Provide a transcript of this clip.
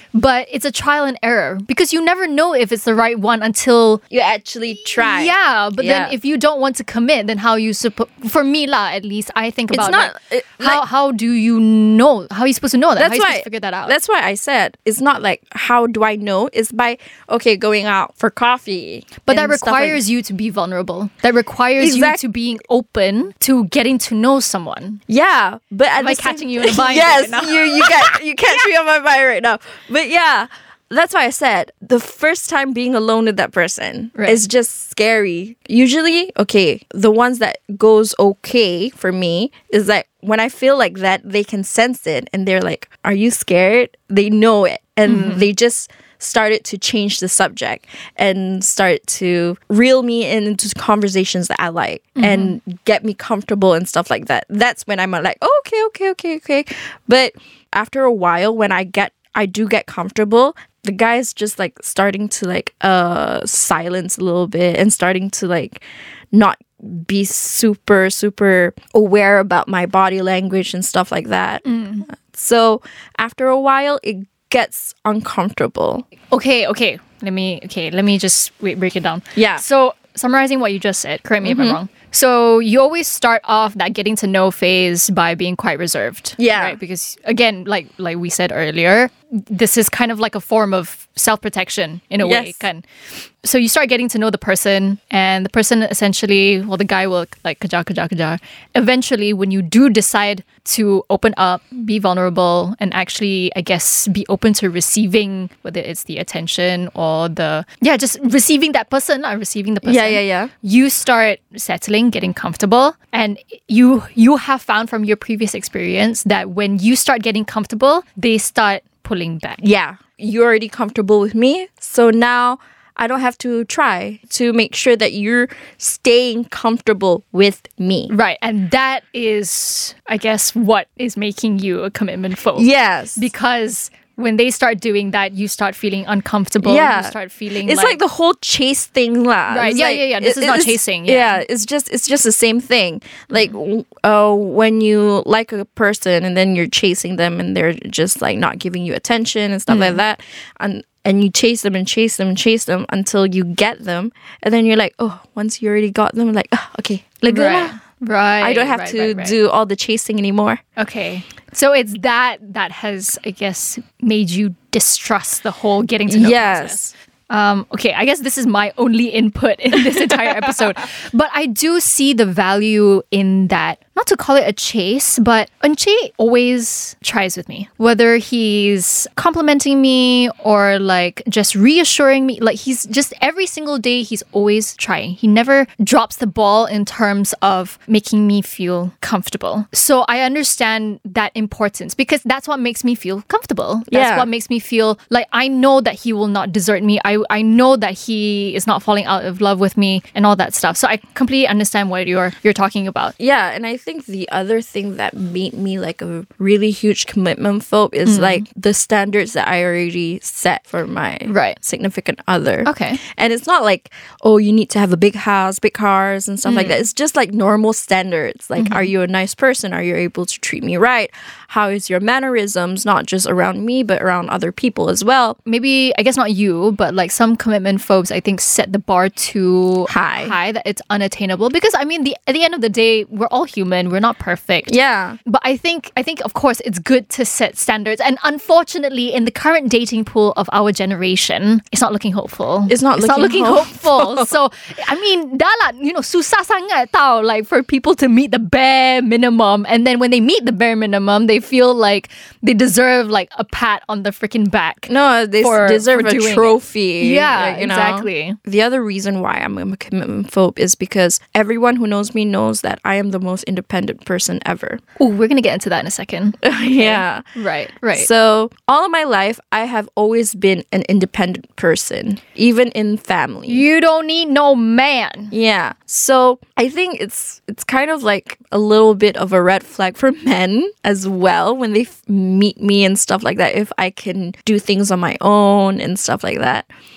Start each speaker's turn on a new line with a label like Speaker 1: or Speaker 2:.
Speaker 1: but it's a trial and error because you never know if it's the right one until
Speaker 2: You actually try.
Speaker 1: yeah, but
Speaker 2: Yeah.
Speaker 1: then if you don't want to commit, then how you supposed for me lah at least I think about
Speaker 2: not-
Speaker 1: like,
Speaker 2: it-
Speaker 1: how how do you know how are you supposed to know that? how
Speaker 2: That's
Speaker 1: you
Speaker 2: why
Speaker 1: supposed to figure that out.
Speaker 2: That's why I said it's not like how do I know? It's by okay going out for coffee.
Speaker 1: but that
Speaker 2: and stuff like-
Speaker 1: requires you to be vulnerable. That requires
Speaker 2: Exact-
Speaker 1: you to being open to getting to know someone.
Speaker 2: Yeah, but at
Speaker 1: I
Speaker 2: the same-
Speaker 1: catching you in a bind
Speaker 2: yes,
Speaker 1: right now?
Speaker 2: you you get you catch me on my bind right now. But yeah, that's why I said the first time being alone with that person
Speaker 1: Right.
Speaker 2: is just scary. Usually, okay, the ones that goes okay for me is that when I feel like that, they can sense it and they're like, "Are you scared?" They know it and they just started to change the subject and start to reel me in into conversations that I like and get me comfortable and stuff like that. That's when I'm like, oh, okay, okay, okay, okay. But after a while, when I get, I do get comfortable. The guy's just like starting to like uh silence a little bit and starting to like not be super super aware about my body language and stuff like that. So after a while, it gets uncomfortable.
Speaker 1: Okay, okay. Let me okay, let me just wait, break it down.
Speaker 2: Yeah. Mm-hmm.
Speaker 1: So summarizing what you just said, correct me if I'm wrong. So you always start off that getting to know phase by being quite reserved.
Speaker 2: Yeah.
Speaker 1: Right. Because again, like like we said earlier, this is kind of like a form of self protection in a way.
Speaker 2: Yes.
Speaker 1: Kan. So you start getting to know the person, and the person essentially, well, the guy will like kajar, kajar, kajar. Eventually, when you do decide to open up, be vulnerable, and actually, I guess, be open to receiving, whether it's the attention or the, yeah, just receiving that person, not receiving the person
Speaker 2: Yeah, yeah, yeah.
Speaker 1: you start settling getting comfortable and you you have found from your previous experience that when you start getting comfortable they start pulling back
Speaker 2: yeah, you're already comfortable with me. So now I don't have to try to make sure that you're staying comfortable with me.
Speaker 1: right and that is i guess what is making you a commitment phobe
Speaker 2: Yes.
Speaker 1: because when they start doing that you start feeling uncomfortable
Speaker 2: yeah.
Speaker 1: you start feeling
Speaker 2: It's like, the whole chase thing lah.
Speaker 1: Right,
Speaker 2: It's
Speaker 1: yeah,
Speaker 2: like-
Speaker 1: yeah, yeah, this
Speaker 2: it-
Speaker 1: is not
Speaker 2: it's-
Speaker 1: chasing,
Speaker 2: Yeah.
Speaker 1: yeah. Mm.
Speaker 2: It's just it's just the same thing. Like w- uh when you like a person and then you're chasing them and they're just like not giving you attention and stuff like
Speaker 1: Mm.
Speaker 2: that. And and you chase them and chase them and chase them until you get them and then you're like, "Oh, once you already got them, like, "Ah, okay. Like
Speaker 1: right right
Speaker 2: I don't have
Speaker 1: right,
Speaker 2: to
Speaker 1: right, right.
Speaker 2: do all the chasing anymore.
Speaker 1: okay so it's that that has i guess made you distrust the whole getting to know process. Um, okay, I guess this is my only input in this entire episode. But I do see the value in that, not to call it a chase, but Unche always tries with me. Whether he's complimenting me or like just reassuring me, like he's just every single day, he's always trying. He never drops the ball in terms of making me feel comfortable. So I understand that importance because that's what makes me feel comfortable. That's
Speaker 2: Yeah.
Speaker 1: what makes me feel like I know that he will not desert me. I, I know that he is not falling out of love with me and all that stuff. So I completely understand what you're you're talking about.
Speaker 2: Yeah, and I think the other thing that made me like a really huge commitment phobe is
Speaker 1: Mm-hmm.
Speaker 2: like the standards that I already set for my
Speaker 1: Right.
Speaker 2: significant other.
Speaker 1: Okay.
Speaker 2: And it's not like, oh, you need to have a big house, big cars and stuff
Speaker 1: Mm.
Speaker 2: like that. It's just like normal standards.
Speaker 1: Mm-hmm.
Speaker 2: Like are you a nice person? Are you able to treat me right? How is your mannerisms not just around me but around other people as well?
Speaker 1: Maybe I guess not you, but like some commitment phobes, I think set the bar too
Speaker 2: High.
Speaker 1: high that it's unattainable. Because I mean, the at the end of the day, we're all human. We're not perfect.
Speaker 2: Yeah.
Speaker 1: But I think I think of course it's good to set standards and unfortunately in the current dating pool of our generation it's not looking hopeful.
Speaker 2: It's not looking
Speaker 1: hopeful. so I mean dah lah, you know susah sangat tau like for people to meet the bare minimum and then when they meet the bare minimum they feel like they deserve like a pat on the freaking back.
Speaker 2: No, they s-
Speaker 1: for-
Speaker 2: deserve
Speaker 1: for
Speaker 2: a
Speaker 1: doing it.
Speaker 2: trophy.
Speaker 1: Yeah,
Speaker 2: like, you know.
Speaker 1: exactly.
Speaker 2: The other reason why I'm a commitment phobe is because everyone who knows me knows that I am the most independent person ever.
Speaker 1: Oh, we're going to get into that in a second.
Speaker 2: yeah.
Speaker 1: right, right.
Speaker 2: So, all of my life, I have always been an independent person, even in family.
Speaker 1: you don't need no man.
Speaker 2: Yeah. So I think it's it's kind of like a little bit of a red flag for men as well when they f- meet me and stuff like that. If I can do things on my own and stuff like that,